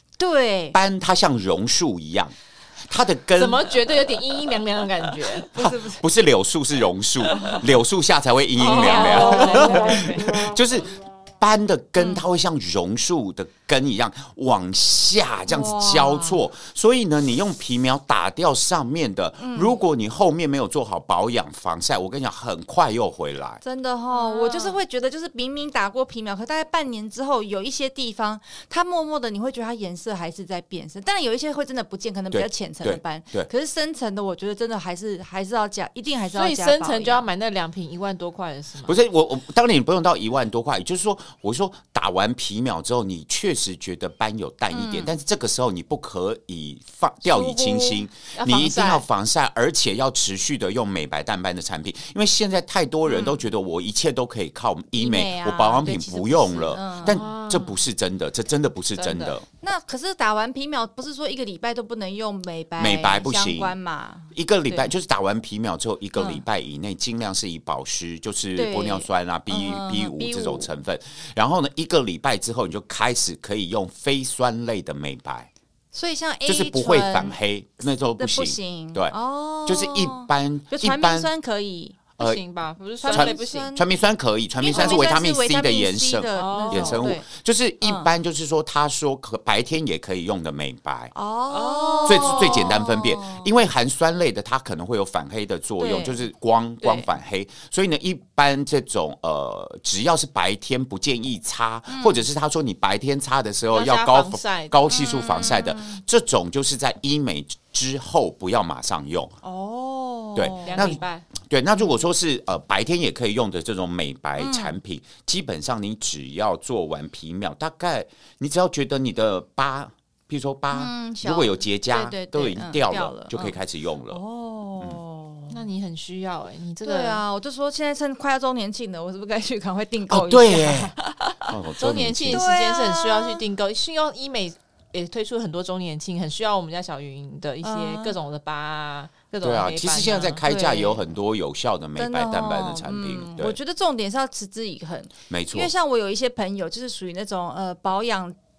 对，斑它像榕树一样，它的根怎么觉得有点阴阴凉凉的感 觉？不是不是，不是柳树是榕树，柳树下才会阴阴凉凉。哦对对对就是斑的根，它会像榕树的根一样往下这样子交错。所以呢，你用皮秒打掉上面的，如果你后面没有做好保养防晒，我跟你讲，很快又回来。真的哈、我就是会觉得，就是明明打过皮秒，可大概半年之后，有一些地方它默默的，你会觉得它颜色还是在变深。当然有一些会真的不见，可能比对较浅层的对斑，对可是深层的，我觉得真的还是还是要加，一定还是要所以加深保层就养要买那两瓶一万多块的是吗？不是我，我当然你不用到一万多块，也就是说，我说打完皮秒之后，你确实觉得斑有淡一点，但是这个时候你不可以放掉以轻心，要你一防定晒要防晒，而且要持续的用美白淡斑的产品，因为现在太多人都觉得我一切都可以靠医嗯医美，美啊我保养品对其实不用不是了，嗯但这不是真的，这真的不是真真的。的那可是打完皮秒，不是说一个礼拜都不能用美白美白不行相关嘛？一个礼拜对就是打完皮秒之后，一个嗯礼拜以内尽量是以保湿，就是对玻尿酸啊、B 嗯嗯 B 嗯五 B5 这种成分。然后呢，一个礼拜之后你就开始可以用非酸类的美白，所以像 A 就是不会反黑，那都那不行。行，对哦，就是一般就一传明般酸可以，呃不行吧？不是酸传类不行酸传明酸可以，传因为明酸是维维他他命 C 的衍生哦衍生物对，就是一般就是说，他说可白天也可以用的美白。哦，最最简单分辨，因为含酸类的它可能会有反黑的作用，对就是光对光反黑，所以呢，一般这种呃，只要是白天不建议擦，或者是他说你白天擦的时候要要加高防晒的高系数防晒的，这种就是在医美之后不要马上用。哦，对两那个礼拜对，那如果说是呃白天也可以用的这种美白嗯产品，基本上你只要做完皮秒，大概你只要觉得你的疤，譬如说疤、嗯小如果有结痂对对对都已经嗯掉了，掉了就可以嗯开始用了。哦。嗯那你很需要哎、你这个对啊，我就说现在趁快要周年庆了，我是不是该去赶快订购哦，一下？对 耶，哦周年庆周时年庆啊间是很需要去订购，是用医美也推出很多周年庆，很需要我们家小云的一些嗯各种的疤、啊，各种对的啊黑，其实斑现在在啊开价对也有很多有效的美真白的哦蛋白的产品，嗯我对，觉得重点是要持之以恒，没错因为，像我有一些朋友，就是属于那种呃保养，